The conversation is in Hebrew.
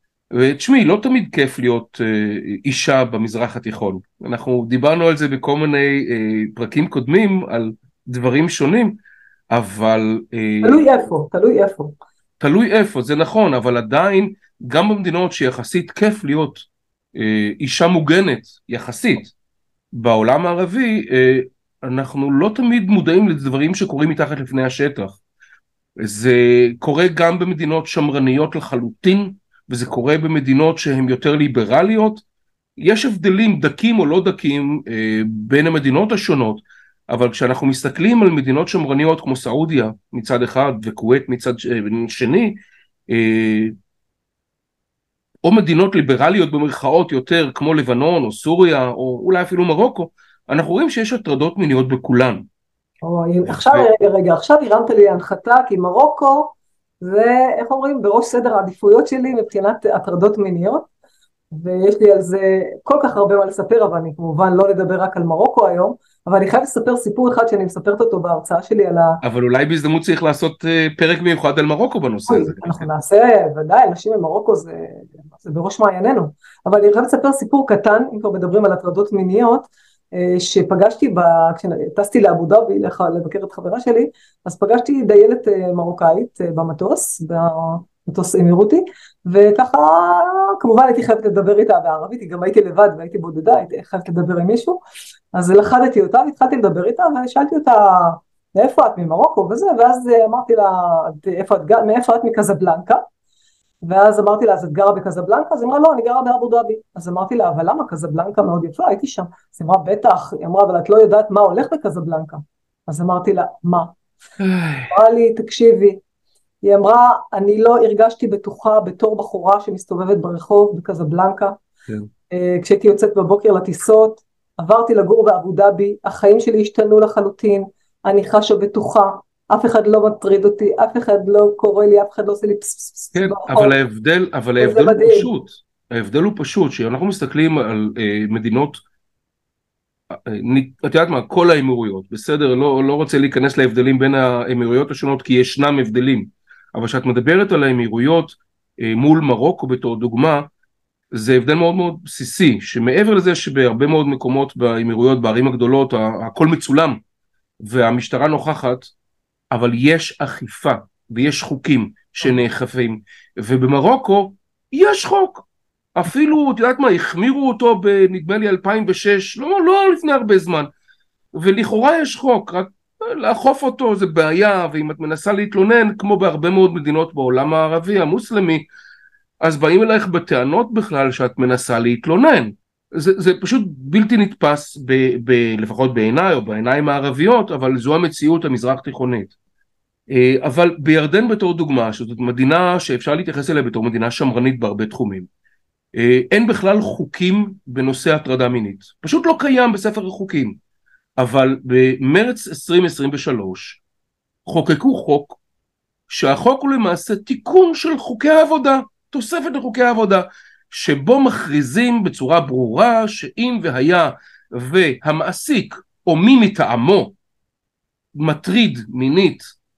ותשמעי, לא תמיד כיף להיות אה, אישה במזרח התיכון. אנחנו דיברנו על זה בכל מיני אה, פרקים קודמים, על דברים שונים, אבל... תלוי איפה, תלוי איפה. תלוי איפה, זה נכון, אבל עדיין, גם במדינות שיחסית כיף להיות אישה מוגנת, יחסית, בעולם הערבי, אנחנו לא תמיד מודעים לדברים שקורים מתחת לפני השטח. זה קורה גם במדינות שמרניות לחלוטין, וזה קורה במדינות שהן יותר ליברליות. יש הבדלים דקים או לא דקים אה, בין המדינות השונות, אבל כשאנחנו מסתכלים על מדינות שמרניות כמו סעודיה מצד אחד וכווית מצד שני, אה, או מדינות ליברליות במרכאות יותר כמו לבנון או סוריה או אולי אפילו מרוקו, אנחנו רואים שיש הטרדות מיניות בכולן. עכשיו רגע רגע עכשיו הרמת לי הנחתה כי מרוקו זה איך אומרים בראש סדר העדיפויות שלי מבחינת הטרדות מיניות ויש לי על זה כל כך הרבה מה לספר אבל אני כמובן לא לדבר רק על מרוקו היום אבל אני חייב לספר סיפור אחד שאני מספרת אותו בהרצאה שלי על ה... אבל אולי בהזדמנות צריך לעשות אה, פרק מיוחד על מרוקו בנושא הזה. אנחנו נעשה, ודאי, נשים במרוקו זה, זה בראש מעיינינו. אבל אני חייבת לספר סיפור קטן, אם כבר מדברים על הטרדות מיניות, אה, שפגשתי, ב... כשטסתי לאבו דאבי לבקר את חברה שלי, אז פגשתי דיילת אה, מרוקאית במטוס, במטוס אמירותי, וככה כמובן הייתי חייבת לדבר איתה בערבית, גם הייתי לבד והייתי בודדה, הייתי חייבת לדבר עם מישהו, אז לכדתי אותה והתחלתי לדבר איתה ושאלתי אותה מאיפה את ממרוקו? וזה, ואז אמרתי לה את, מאיפה את? מקזבלנקה, ואז אמרתי לה אז את גרה בקזבלנקה? אז היא אמרה לא אני גרה באבו דאבי, אז אמרתי לה אבל למה? קזבלנקה מאוד יפה הייתי שם, אז היא אמרה בטח, היא אמרה אבל את לא יודעת מה הולך בקזבלנקה, אז אמרתי לה מה, אמרה לי תקשיבי היא אמרה, אני לא הרגשתי בטוחה בתור בחורה שמסתובבת ברחוב בקזבלנקה. כן. אה, כשהייתי יוצאת בבוקר לטיסות, עברתי לגור באבו דאבי, החיים שלי השתנו לחלוטין, אני חשה בטוחה, אף אחד לא מטריד אותי, אף אחד לא קורא לי, אף אחד לא עושה לי פס פס פס. כן, אבל ההבדל, אבל ההבדל הוא פשוט, ההבדל הוא פשוט, שאנחנו מסתכלים על אה, מדינות את יודעת מה, כל האמירויות, בסדר, לא, לא רוצה להיכנס להבדלים בין האמירויות השונות כי ישנם הבדלים, אבל כשאת מדברת על האמירויות אה, מול מרוקו בתור דוגמה, זה הבדל מאוד מאוד בסיסי, שמעבר לזה שבהרבה מאוד מקומות באמירויות, בערים הגדולות, הכל מצולם והמשטרה נוכחת, אבל יש אכיפה ויש חוקים שנאכפים, ובמרוקו יש חוק, אפילו, את יודעת מה, החמירו אותו בנדמה לי 2006, לא, לא לפני הרבה זמן, ולכאורה יש חוק, רק לאכוף אותו זה בעיה, ואם את מנסה להתלונן, כמו בהרבה מאוד מדינות בעולם הערבי, המוסלמי, אז באים אלייך בטענות בכלל שאת מנסה להתלונן. זה, זה פשוט בלתי נתפס, ב, ב, לפחות בעיניי או בעיניים הערביות, אבל זו המציאות המזרח תיכונית. אה, אבל בירדן בתור דוגמה, שזאת מדינה שאפשר להתייחס אליה בתור מדינה שמרנית בהרבה תחומים, אה, אין בכלל חוקים בנושא הטרדה מינית. פשוט לא קיים בספר החוקים. אבל במרץ 2023 חוקקו חוק שהחוק הוא למעשה תיקון של חוקי העבודה, תוספת לחוקי העבודה, שבו מכריזים בצורה ברורה שאם והיה והמעסיק או מי מטעמו מטריד מינית